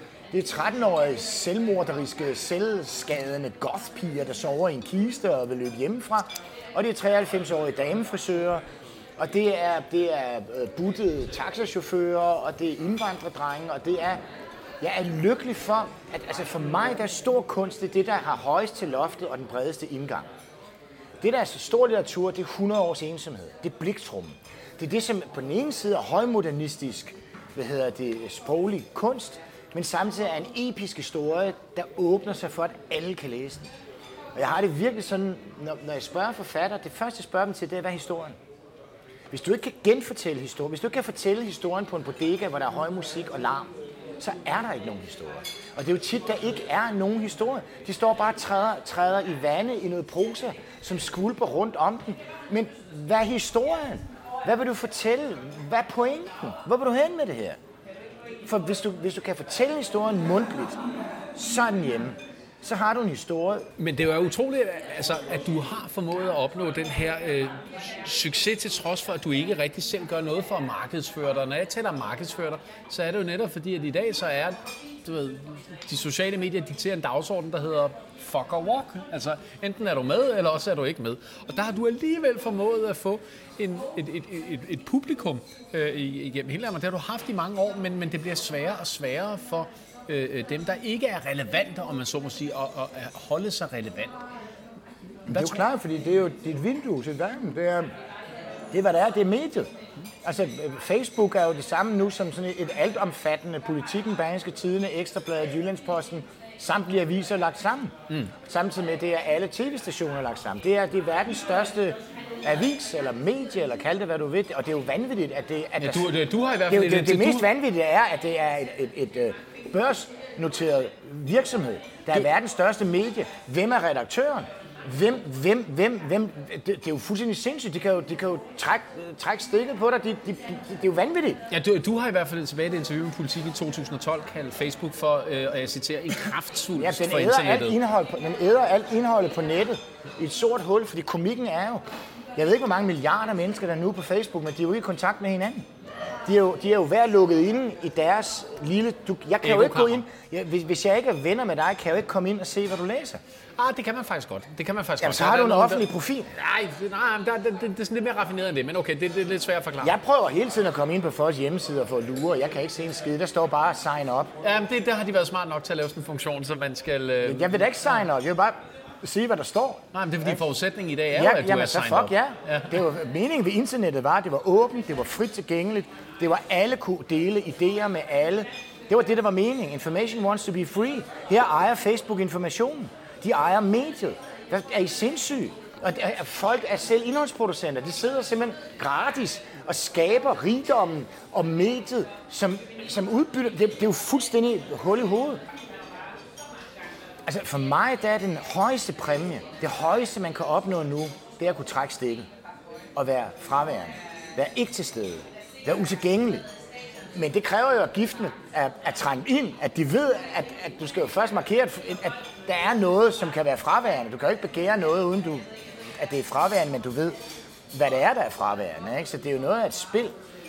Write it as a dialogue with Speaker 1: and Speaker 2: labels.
Speaker 1: Det er 13-årige selvmorderiske, selvskadende gothpiger, der sover i en kiste og vil løbe hjemmefra. Og det er 93-årige damefrisører. Og det er, det er øh, buttede taxachauffører, og det er indvandrerdrenge, og det er... Jeg er lykkelig for, at altså for mig der er stor kunst, det er det, der har højst til loftet og den bredeste indgang. Det, der er så stor litteratur, det er 100 års ensomhed. Det er bliktrummen. Det er det, som på den ene side er højmodernistisk, hvad hedder det, sproglig kunst, men samtidig er en episk historie, der åbner sig for, at alle kan læse den. Og jeg har det virkelig sådan, når, når jeg spørger forfatter, det første jeg spørger dem til, det er, hvad er historien? Hvis du ikke kan genfortælle historien, hvis du ikke kan fortælle historien på en bodega, hvor der er høj musik og larm, så er der ikke nogen historie. Og det er jo tit, der ikke er nogen historie. De står bare og træder, træder i vande i noget prosa, som skvulper rundt om den. Men hvad er historien? Hvad vil du fortælle? Hvad er pointen? Hvor vil du hen med det her? For hvis du, hvis du kan fortælle historien mundtligt, så er den hjemme. Så har du en historie,
Speaker 2: Men det er jo utroligt, altså, at du har formået at opnå den her øh, succes til trods for, at du ikke rigtig selv gør noget for at markedsføre dig. Når jeg taler om markedsføre dig, så er det jo netop fordi, at i dag så er du ved, de sociale medier dikterer en dagsorden, der hedder fuck or walk. Altså, enten er du med, eller også er du ikke med. Og der har du alligevel formået at få en, et, et, et, et publikum øh, igennem hele landet. Det har du haft i mange år, men, men det bliver sværere og sværere for øh, dem, der ikke er relevante, om man så må sige, at, at, at holde sig relevant.
Speaker 1: Det er jo klart, fordi det er jo dit vindue til verden. Det er, det er, hvad det er. Det er mediet. Altså, øh, Facebook er jo det samme nu som sådan et, altomfattende politikken, Berlingske Tidene, Ekstrabladet, Jyllandsposten, samtlige aviser lagt sammen. Mm. Samtidig med, det er alle tv-stationer lagt sammen. Det er, det er verdens største avis, eller medie, eller kald det, hvad du vil. Og det er jo vanvittigt, at det... At
Speaker 2: Ja, du, det- du har i hvert
Speaker 1: det,
Speaker 2: fald...
Speaker 1: det, det, det
Speaker 2: du-
Speaker 1: mest vanvittige er, at det er et, et, et, et børsnoteret virksomhed, der er verdens største medie. Hvem er redaktøren? Hvem, hvem, hvem, hvem, det, det er jo fuldstændig sindssygt. De kan jo, de kan jo trække, trække stikket på dig. De, de, de, det er jo vanvittigt.
Speaker 2: Ja, du, du har i hvert fald tilbage i et interview med Politik i 2012 kaldt Facebook for, øh, og jeg citerer, en kraftsvuld
Speaker 1: Ja,
Speaker 2: for
Speaker 1: den alt
Speaker 2: internettet.
Speaker 1: indhold på, den æder alt indholdet på nettet i et sort hul, fordi komikken er jo... Jeg ved ikke, hvor mange milliarder mennesker, der er nu på Facebook, men de er jo ikke i kontakt med hinanden. De er jo, de er jo hver lukket inde i deres lille... Du, jeg kan jo ikke gå ind... Ja, hvis, hvis jeg ikke er venner med dig, kan jeg jo ikke komme ind og se, hvad du læser.
Speaker 2: Ah, det kan man faktisk godt. Det kan man faktisk
Speaker 1: Jamen,
Speaker 2: godt.
Speaker 1: så har du en offentlig
Speaker 2: der...
Speaker 1: profil.
Speaker 2: Nej, nej der, det, det, er sådan lidt mere raffineret end det, men okay, det, det er lidt svært at forklare.
Speaker 1: Jeg prøver hele tiden at komme ind på folks hjemmesider for at lure. Jeg kan ikke se en skid. Der står bare sign up.
Speaker 2: Ja, men det, der har de været smart nok til at lave sådan en funktion, så man skal... Øh...
Speaker 1: Jeg vil da ikke sign up. Jeg vil bare sige, hvad der står.
Speaker 2: Nej, men det er fordi forudsætningen i dag er jo,
Speaker 1: Ja,
Speaker 2: at du
Speaker 1: jamen
Speaker 2: er
Speaker 1: så fuck
Speaker 2: up.
Speaker 1: ja.
Speaker 2: ja.
Speaker 1: Det var meningen ved internettet var, at det var åbent, det var frit tilgængeligt, det var alle kunne dele idéer med alle. Det var det, der var meningen. Information wants to be free. Her ejer Facebook informationen. De ejer mediet. Der er I sindssyge? Og folk er selv indholdsproducenter. De sidder simpelthen gratis og skaber rigdommen og mediet som, som udbytte. Det, det er jo fuldstændig hul i hovedet. Altså for mig, der er den højeste præmie, det højeste, man kan opnå nu, det er at kunne trække stikket og være fraværende. Være ikke til stede. Være utilgængelig. Men det kræver jo, at giftene er, er trængt ind, at de ved, at, at du skal jo først markere, at, at der er noget, som kan være fraværende. Du kan jo ikke begære noget, uden du, at det er fraværende, men du ved, hvad det er, der er fraværende. Ikke? Så det er jo noget af et spil.